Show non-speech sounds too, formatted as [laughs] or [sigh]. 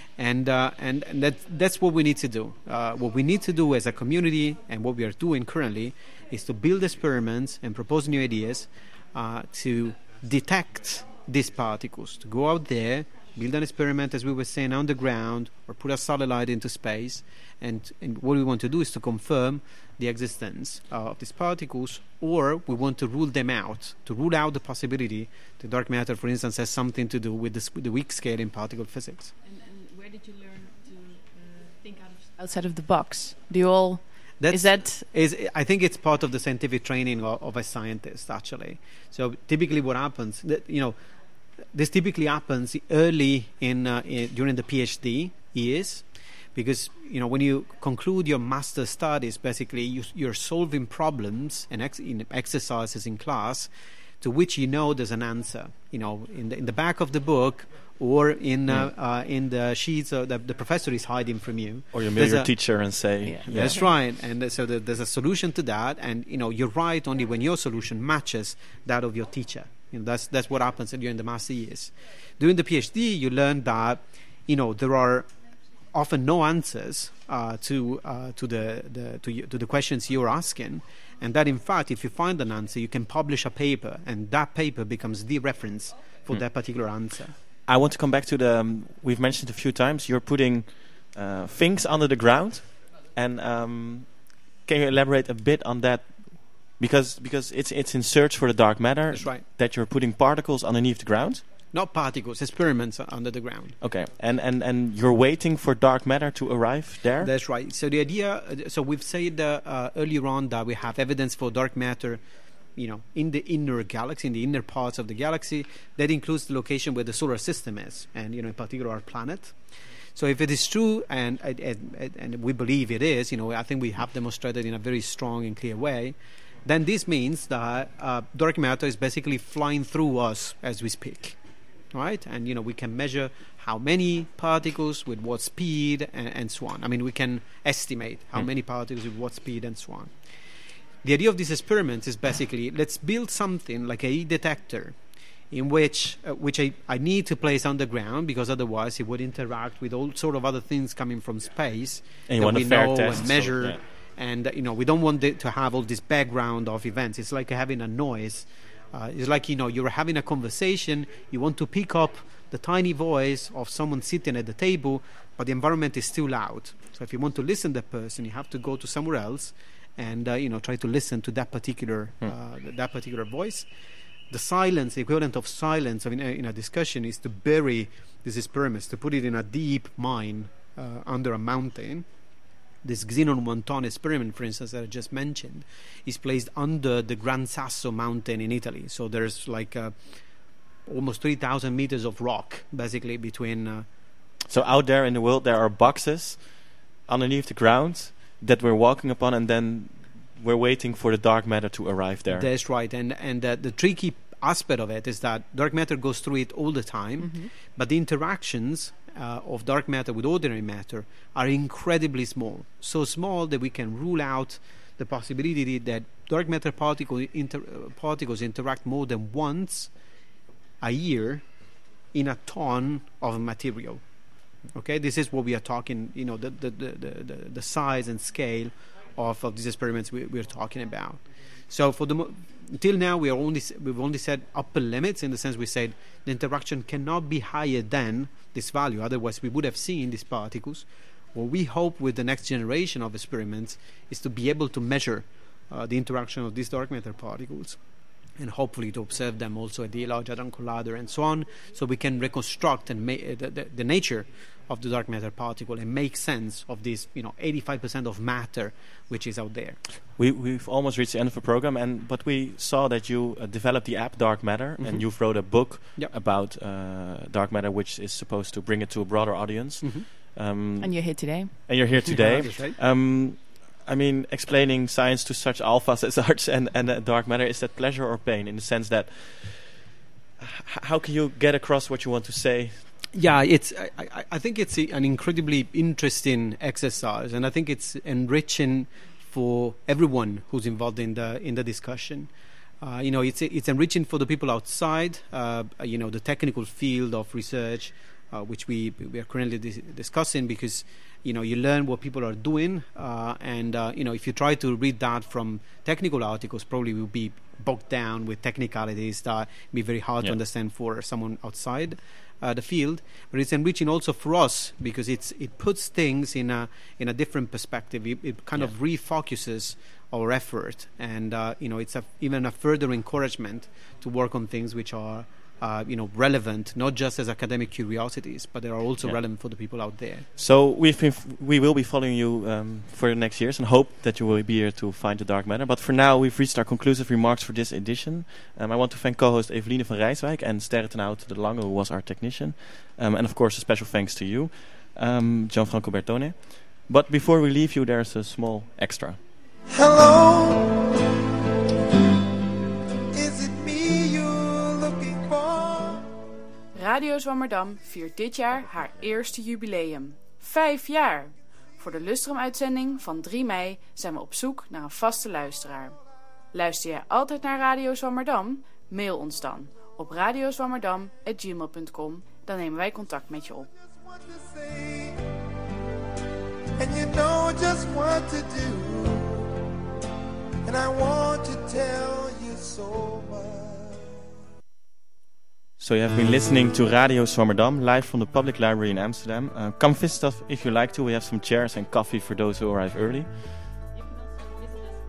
And, uh, and, and that, that's what we need to do. Uh, what we need to do as a community and what we are doing currently is to build experiments and propose new ideas uh, to detect these particles, to go out there, build an experiment, as we were saying, on the ground, or put a satellite into space. And, and what we want to do is to confirm the existence uh, of these particles, or we want to rule them out, to rule out the possibility that dark matter, for instance, has something to do with, this, with the weak scale in particle physics. And, and did you learn to uh, think out of outside of the box? Do you all That's, is that is I think it's part of the scientific training of, of a scientist actually. So typically, what happens, that, you know, this typically happens early in, uh, in during the PhD years, because you know when you conclude your master's studies, basically you, you're solving problems and ex- in exercises in class to which you know there's an answer. You know, in the in the back of the book or in uh, uh, in the sheets uh, that the professor is hiding from you. Or you mail There's your a- teacher and say, Yeah. That's right, and so the, there's a solution to that, and you know you're right only when your solution matches that of your teacher. You know, that's that's what happens during the master years. During the PhD, you learn that you know there are often no answers uh, to uh, to the, the to, y- to the questions you're asking, and that in fact, if you find an answer, you can publish a paper, and that paper becomes the reference for that particular answer. I want to come back to the. Um, we've mentioned a few times you're putting uh, things under the ground, and um, can you elaborate a bit on that? Because because it's it's in search for the dark matter That's right. that you're putting particles underneath the ground. Not particles, experiments under the ground. Okay, and and and you're waiting for dark matter to arrive there. That's right. So the idea, so we've said uh, uh, earlier on that we have evidence for dark matter, you know, in the inner galaxy, in the inner parts of the galaxy. That includes the location where the solar system is, and you know, in particular, our planet. So if it is true, and and, and we believe it is, you know, I think we have demonstrated in a very strong and clear way. Then this means that uh, dark matter is basically flying through us as we speak right? And you know we can measure how many particles with what speed and, and so on. I mean we can estimate how Hmm. many particles with what speed and so on. The idea of this experiment is basically let's build something like a detector in which uh, which I, I need to place on the ground because otherwise it would interact with all sort of other things coming from space and that we know test, and so, measure. yeah. and you know we don't want it to have all this background of events. It's like having a noise. Uh, it's like you know you're having a conversation. You want to pick up the tiny voice of someone sitting at the table but the environment is still loud. So if you want to listen to that person you have to go to somewhere else and uh, you know try to listen to that particular Hmm. uh, that particular voice the silence the equivalent of silence in a, in a discussion is to bury these experiments to put it in a deep mine uh, under a mountain this Xenon 1 ton experiment, for instance, that I just mentioned, is placed under the Gran Sasso mountain in Italy. So there's like uh, almost 3,000 meters of rock, basically, between. Uh, So out there in the world, there are boxes underneath the ground that we're walking upon, and then we're waiting for the dark matter to arrive there. That's right. And, and uh, the tricky aspect of it is that dark matter goes through it all the time, Mhm. but the interactions uh, of dark matter with ordinary matter are incredibly small. So small that we can rule out the possibility that dark matter particle inter- uh, particles interact more than once a year in a ton of material. Okay, this is what we are talking. You know, the the, the, the, the, size and scale of, of these experiments we, we're talking about. So for the until now, we are only we've only said upper limits in the sense we said the interaction cannot be higher than this value. Otherwise, we would have seen these particles. What we hope with the next generation of experiments is to be able to measure uh, the interaction of these dark matter particles and hopefully to observe them also at the Large Hadron Collider and so on, so we can reconstruct and ma- the, the, the nature of the dark matter particle and make sense of this, you know, 85% of matter which is out there. We, we've almost reached the end of the program, and but we saw that you uh, developed the app Dark Matter, Mhm. and you've wrote a book Yep. about uh, dark matter, which is supposed to bring it to a broader audience. Um, And you're here today. and you're here today. [laughs] That's um, I mean, explaining science to such alphas as Arch and, and uh, dark matter, is that pleasure or pain? In the sense that, h- how can you get across what you want to say? Yeah, it's. I, I, I think it's an incredibly interesting exercise, and I think it's enriching for everyone who's involved in the in the discussion. Uh, you know, it's it's enriching for the people outside. Uh, you know, the technical field of research, uh, which we we are currently dis- discussing, because you know you learn what people are doing, uh, and uh, you know if you try to read that from technical articles, probably will be bogged down with technicalities that be very hard Yeah. to understand for someone outside uh, the field. But it's enriching also for us because it's it puts things in a in a different perspective. It, it kind of refocuses our effort, and uh, you know it's a, even a further encouragement to work on things which are. Uh, you know, relevant not just as academic curiosities, but they are also Yeah. relevant for the people out there. So we've been f- we will be following you um, for the next years and hope that you will be here to find the dark matter. But for now, we've reached our conclusive remarks for this edition. Um, I want to thank co-host Eveline van Rijswijk and Sterre ten Hout de Lange, who was our technician, um, and of course a special thanks to you, um, Gianfranco Bertone. But before we leave you, there's a small extra. Hello, Radio Zwammerdam viert dit jaar haar eerste jubileum. Vijf jaar! Voor de Lustrum-uitzending van 3 mei zijn we op zoek naar een vaste luisteraar. Luister jij altijd naar Radio Zwammerdam? Mail ons dan op radiozwammerdam.gmail.com. Dan nemen wij contact met je op. And I want to tell you so much. So you have been listening to Radio Swammerdam, live from the Public Library in Amsterdam. Uh, come visit us if you like to. We have some chairs and coffee for those who arrive early.